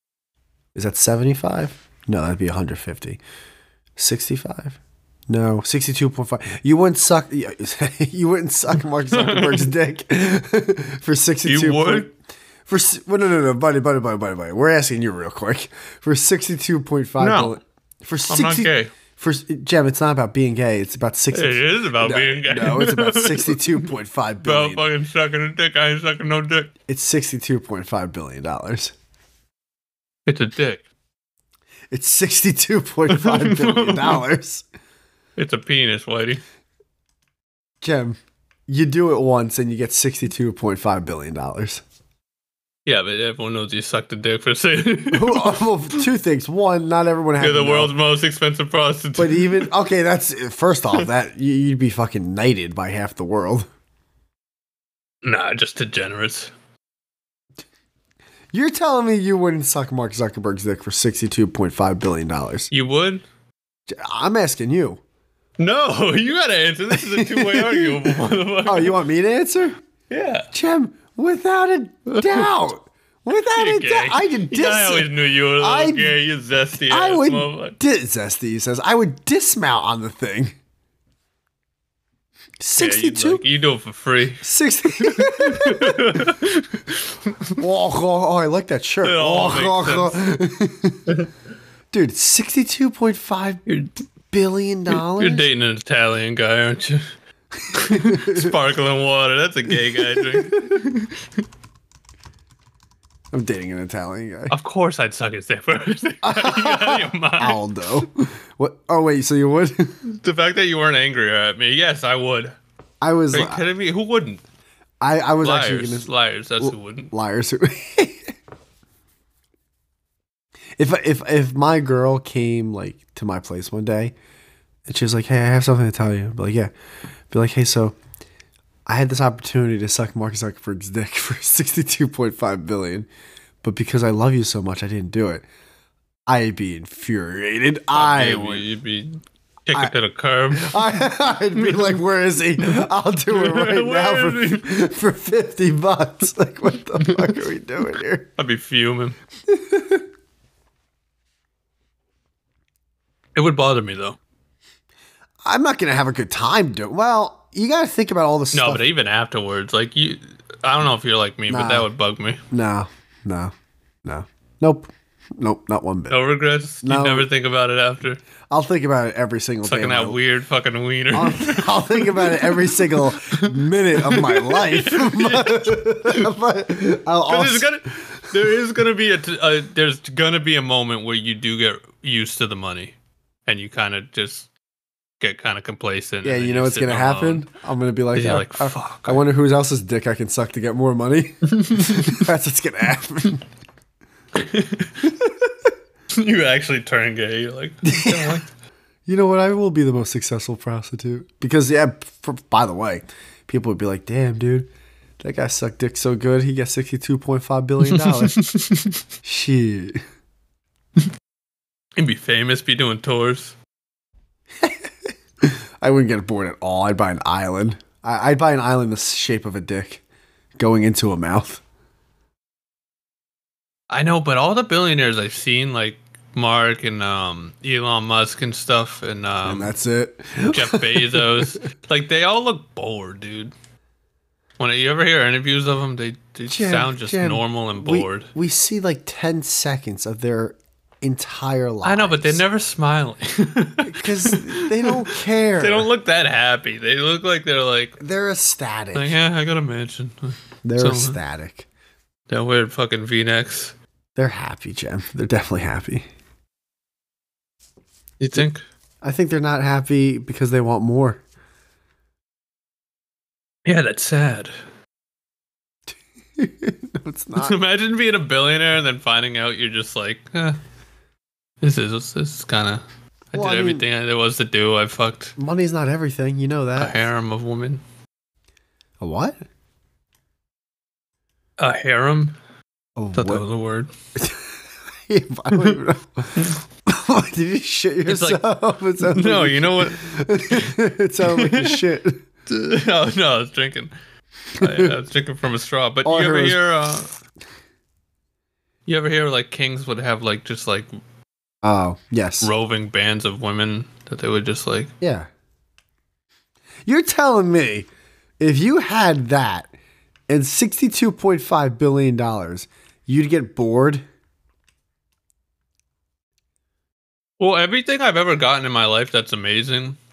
Is that 75? No, that'd be 150. 65? No, 62.5. You wouldn't suck you wouldn't suck Mark Zuckerberg's dick for 62. You would? For s- well, no, no, no, buddy, buddy, buddy, buddy, buddy. We're asking you real quick for 62.5 billion. No. For 60 I'm not gay. For Jim, it's not about being gay. It's about 60 It is about no, being gay. no, it's about 62.5 about billion. fucking sucking a dick. I ain't sucking no dick. It's 62.5 billion dollars. It's a dick. It's 62.5 billion dollars. It's a penis, lady. Jim, you do it once and you get 62.5 billion dollars. Yeah, but everyone knows you sucked a dick for saying well, two things. One, not everyone has you're the to know. world's most expensive prostitute. But even okay, that's first off that you- you'd be fucking knighted by half the world. nah, just degenerates. You're telling me you wouldn't suck Mark Zuckerberg's dick for 62.5 billion dollars. You would? I'm asking you. No, you gotta answer. This is a two-way arguable, motherfucker. Oh, you want me to answer? yeah. Jim, without a doubt. Without You're a gay. doubt. I could dis- I always knew you were a little I- gay. You zesty I ass would motherfucker. di- Zesty he says I would dismount on the thing. Yeah, you, 62 like, you do it for free. 60 oh, oh, oh, I like that shirt. It all Oh, oh, oh. Dude, 62.5 billion You're dollars? dating an Italian guy, aren't you? Sparkling water. That's a gay guy drink. I'm dating an Italian guy. of course, I'd suck his dick for everything. you out of your mind. Aldo. What? Oh wait, so you would? The fact that you weren't angrier at me, yes, I would. I was Are you kidding me? Who wouldn't? I, I was actually Liars, going to liars. That's who wouldn't. liars who if if if my girl came like to my place one day and she was like hey i have something to tell you I'd be like yeah be like hey so i had this opportunity to suck mark zuckerberg's dick for 62.5 billion but because i love you so much i didn't do it i'd be infuriated i Maybe would you'd be kicked to the curb. I, I'd be like, "Where is he? I'll do it right now Where is for, for fifty bucks." Like, what the fuck are we doing here? I'd be fuming. it would bother me though. I'm not gonna have a good time doing. Well, you gotta think about all the No, stuff. but even afterwards, like you, I don't know if you're like me, but Nah. that would bug me. no, no, no, nope, nope, not one bit. No regrets. You No. never think about it after I'll think about it every single day. sucking of my- that weird fucking wiener. I'll, I'll think about it every single minute of my life. but, but I'll there's also, gonna, there is gonna be a, t- a- there's gonna be a moment where you do get used to the money, and you kind of just get kind of complacent. yeah, and then you know you're what's gonna sitting alone. happen? I'm gonna be like, Yeah, "Oh, like, I, fuck. I wonder whose else's dick I can suck to get more money. That's what's gonna happen. you actually turn gay. You're like, "I don't like You know what? I will be the most successful prostitute because yeah. f by the way, people would be like, "Damn, dude, that guy sucked dick so good. He got sixty-two point five billion dollars." Shit. and be famous, be doing tours. I wouldn't get bored at all. I'd buy an island. I- I'd buy an island the shape of a dick, going into a mouth. I know, but all the billionaires I've seen, like Mark and um, Elon Musk and stuff, and, um, and that's it. Jeff Bezos, like they all look bored, dude. When you ever hear interviews of them, they, they Jim, sound just Jim, normal and We- bored. We, see like ten seconds of their entire life. I know, but they're never smiling. they because they don't care. don't look that happy. They look like they're like, They're ecstatic. like yeah, I got a mansion. They're so- ecstatic. That weird fucking V-necks. They're happy, Jim. They're definitely happy. You think? I think they're not happy because they want more. Yeah, that's sad. no, it's not. Imagine being a billionaire and then finding out you're just like, eh, this is this is kind of. I Well, did I mean- everything I there was to do. I fucked Money's not everything. You know a that. harem of women. A what? A harem? A I thought that what? was a word. I don't even know. Did you shit It's like- yourself? It sounds No, like you know what? it sounded like you shit. no, no, I was drinking. I, I was drinking from a straw. But you All I ever heard was- hear? Uh, you ever hear like kings would have like just like Oh yes. roving bands of women that they would just like Yeah. You're telling me if you had that and $62.5 billion, you'd get bored? Well, everything I've ever gotten in my life that's amazing,